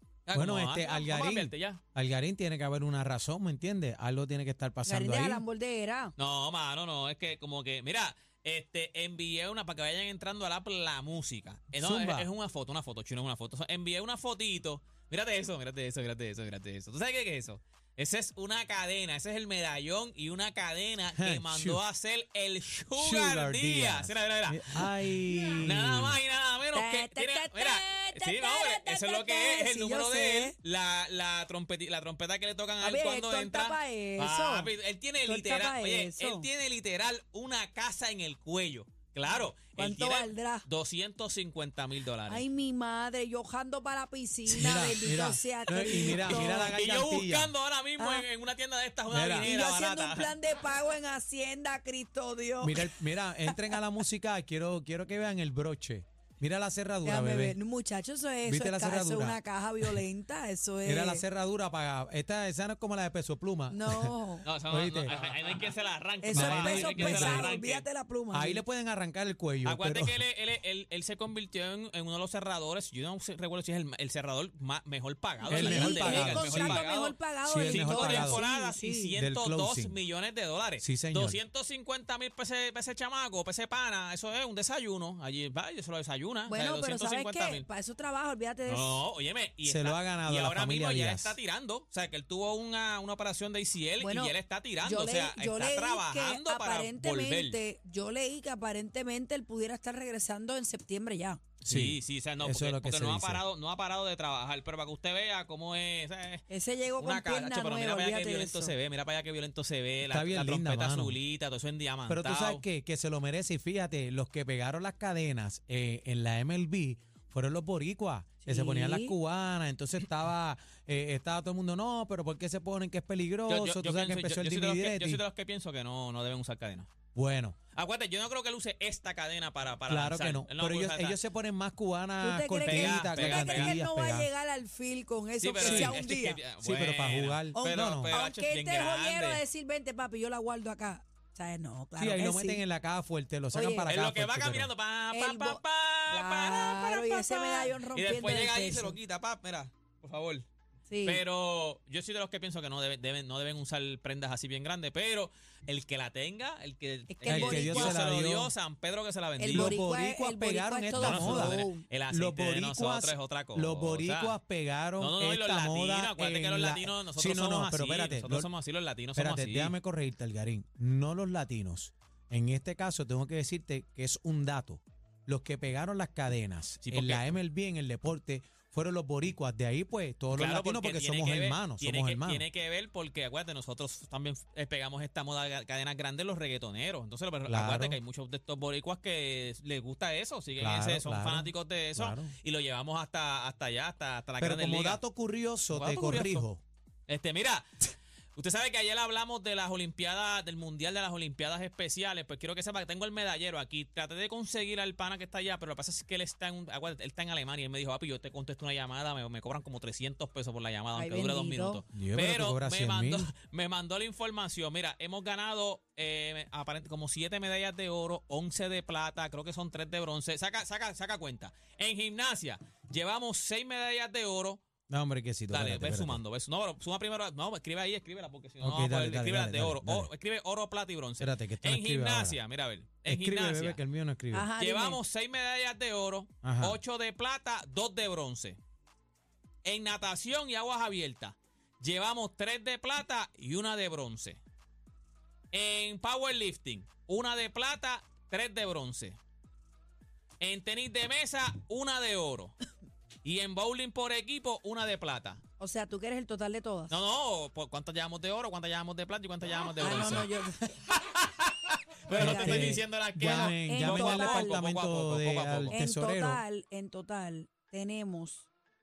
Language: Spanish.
ah, Bueno, como, este, ah, vamos a Algarín. cambiarte ya. Algarín tiene que haber una razón, ¿me entiendes? Algo tiene que estar Garín pasando de ahí. Alan Boldera. No, mano, no, es que como que, mira, este, envié una para que vayan entrando al app la música. Eh, no, es, Zumba. es una foto, una foto, chino, es una foto. O sea, envié una fotito. Mírate eso, mírate eso, mírate eso, mírate eso. ¿Tú sabes qué, qué es eso? Esa es una cadena, ese es el medallón y una cadena que Chu- mandó a hacer el Sugar, Sugar Díaz. Díaz. Mira, mira, mira. Ay. Nada más y nada menos Ta, que ta, tiene, ta, mira, ta, sí, no, ta, hombre, ta, eso es ta, lo que es ta, el sí, número yo de él, sé. la, la, trompeti- la trompeta que le tocan a él Papi, cuando Héctor entra. tapa eso. Papi, él tiene Héctor tapa literal, oye, eso. él tiene literal una casa en el cuello. Claro, él ¿Cuánto tiene valdrá? 250 mil dólares. Ay, mi madre, yo jando para la piscina, Mira, bendito mira. sea No, y mira, Cristo. mira la y yo gargantilla. buscando ahora mismo Ah. en, en una tienda de estas una Mira. Y vinera yo haciendo un barata. plan de pago en Hacienda, Cristo Dios. Mira, el- mira, entren a la música, quiero, quiero que vean el broche. Mira la cerradura, Déjame bebé. ver, muchachos, eso es, eso ¿Viste es la ca- eso es cerradura? una caja violenta, eso es. Mira la cerradura para. Esta, esa no es como la de peso pluma. No, No, eso no, Oíste. no, ahí no hay quien se la arranque. eso papá, es ahí no hay peso quien se la pesado, arranque. olvídate la pluma. Ahí le pueden arrancar el cuello. Acuérdate pero- que él, él, él- él se convirtió en, en uno de los cerradores. Yo no sé- recuerdo si es el, el cerrador ma- mejor pagado. El de la mejor liga, pagado. El mejor contrato mejor pagado Sí, de el Cinco mejor todas. pagado. temporadas Sí, y sí. Del 102 closing. millones de dólares. Sí, señor. 250 mil pesos ese chamaco, para ese pana. Eso es un desayuno. Allí va, yo se lo desayuna. Bueno, pero ¿sabes 250 qué? Pues- mil. Para eso trabajo, olvídate de eso. No, óyeme. Y Se lo ha ganado Y la ahora familia mismo ya Díaz. está tirando. O sea, que él tuvo una, una operación de ICL Bueno, y él está tirando. Yo o sea, leí- yo está leí que trabajando para volver. aparentemente, yo leí que aparentemente él pudiera estar regresando en septiembre ya. Sí, sí, o sea, no, Eso es porque, lo que porque se no, ha dice. parado, no ha parado de trabajar, pero para que usted vea cómo es, ¿sabes? Ese llegó con una cara, pierna chacho, pero mira nueva, para allá qué olvídate de violento eso. se ve, mira para allá qué violento se ve, la, Está bien la linda, trompeta mano. azulita, todo eso en diamante. Pero tú sabes que, que se lo merece. Y fíjate, los que pegaron las cadenas eh, en la MLB fueron los boricuas, que se ponían las Sí. cubanas. Entonces estaba eh, estaba todo el mundo, no, pero ¿por qué se ponen que es peligroso? tú sabes que pienso- empezó yo- el yo soy de los que- Yo dividetti. soy de los que pienso que no, no deben usar cadena. Bueno, Acuérdate, yo no creo que él use esta cadena para, para claro lanzar. que no. Él pero usa ellos, esa. ellos se ponen más ¿Tú cubanas, te crees que, Pega, cortaditas, tú te Ah, pega, crees que él no va pegadas. a llegar al fil con eso, Sí, pero que sí, sea es un que- día? que- Sí, pero para bueno, jugar. pero- No, no. pero, Aunque macho, es él bien te joyero grande. a decir, vente papi, yo la guardo acá. O sea, no, claro Sí, ahí que lo meten sí. en la caja fuerte, lo sacan Oye. para Es acá. lo que va fuerte, pero- caminando, pa, pa, El pa, bo- pa, pa, Claro, pa, y pa, ese pa. medallón Y rompiendo después el llega ahí y se peso. lo quita, pa, mira, por favor. Sí. Pero yo soy de los que pienso que no debe- deben, no deben usar prendas así bien grandes, pero el que la tenga, el que, Es que el El que Dios Dios boricua- se la dio. dio, San Pedro que se la El bendiga. Los boricua es- boricuas el boricua pegaron es todo esta No, nosotros, moda. flow. El aceite Los de boricuas, nosotros es otra cosa. los boricuas pegaron No, no, no, y los esta latinos, moda. acuérdate que en los la- latinos, nosotros sí, no, somos no, pero así, espérate, nosotros los- somos así, los latinos Espérate, somos así. déjame corregirte, Algarín. No los latinos. En este caso tengo que decirte que es un dato. Los que pegaron las cadenas Sí, en porque- la MLB, en el deporte, fueron los boricuas. De ahí pues todos los Claro, latinos porque, tiene somos que ver- hermanos, tiene somos que- hermanos. Tiene que ver porque, acuérdate, nosotros también eh, pegamos esta moda de cadenas grandes los reggaetoneros. Entonces, pero Claro. acuérdate que hay muchos de estos boricuas que les gusta eso, siguen Claro, ese, son claro, fanáticos de eso claro. y lo llevamos hasta, hasta allá, hasta, hasta la Pero grandes como ligas. dato curioso, Como te dato curioso. corrijo. Este, mira, usted sabe que ayer hablamos de las Olimpiadas, del Mundial de las Olimpiadas Especiales. Pues quiero que sepa que tengo el medallero aquí. Traté de conseguir al pana que está allá, pero lo que pasa es que él está en, un- acuérdate, él está en Alemania. Él me dijo, papi, yo te contesto una llamada, me, me cobran como 300 pesos por la llamada, Ay, aunque dure dos bendito. minutos. Dios, pero te pero cobra me 100.000. mandó, me mandó la información. Mira, hemos ganado eh, aparente- como 7 medallas de oro, 11 de plata, creo que son 3 de bronce. Saca, saca, saca cuenta. En gimnasia, llevamos 6 medallas de oro, No, hombre, que si tú. Dale, espérate, ve espérate. sumando, ve su- No, pero suma primero. No, escribe ahí, escríbela, porque si no, Ok, no vamos a dale, poder- dale, escríbela dale, de oro. dale, dale. O- escribe oro, plata y bronce. Espérate, que esto no en escribe ahora. gimnasia, mira a ver. En Escribe, gimnasia. bebé, que el mío no escribe. Ajá, Ah, dime. llevamos seis medallas de oro, Ajá. ocho de plata, dos de bronce. En natación y aguas abiertas, llevamos tres de plata y una de bronce. En powerlifting, una de plata, tres de bronce. En tenis de mesa, una de oro. Y en bowling por equipo, una de plata. O sea, tú que eres el total de todas. No, no, ¿por ¿cuántas llevamos de oro, cuántas llevamos de plata y cuántas llevamos de ah, bronce? no, no, yo. Pero no te Este, estoy diciendo las que llamen- llamen al departamento de al- En Tesorero. total, en total, tenemos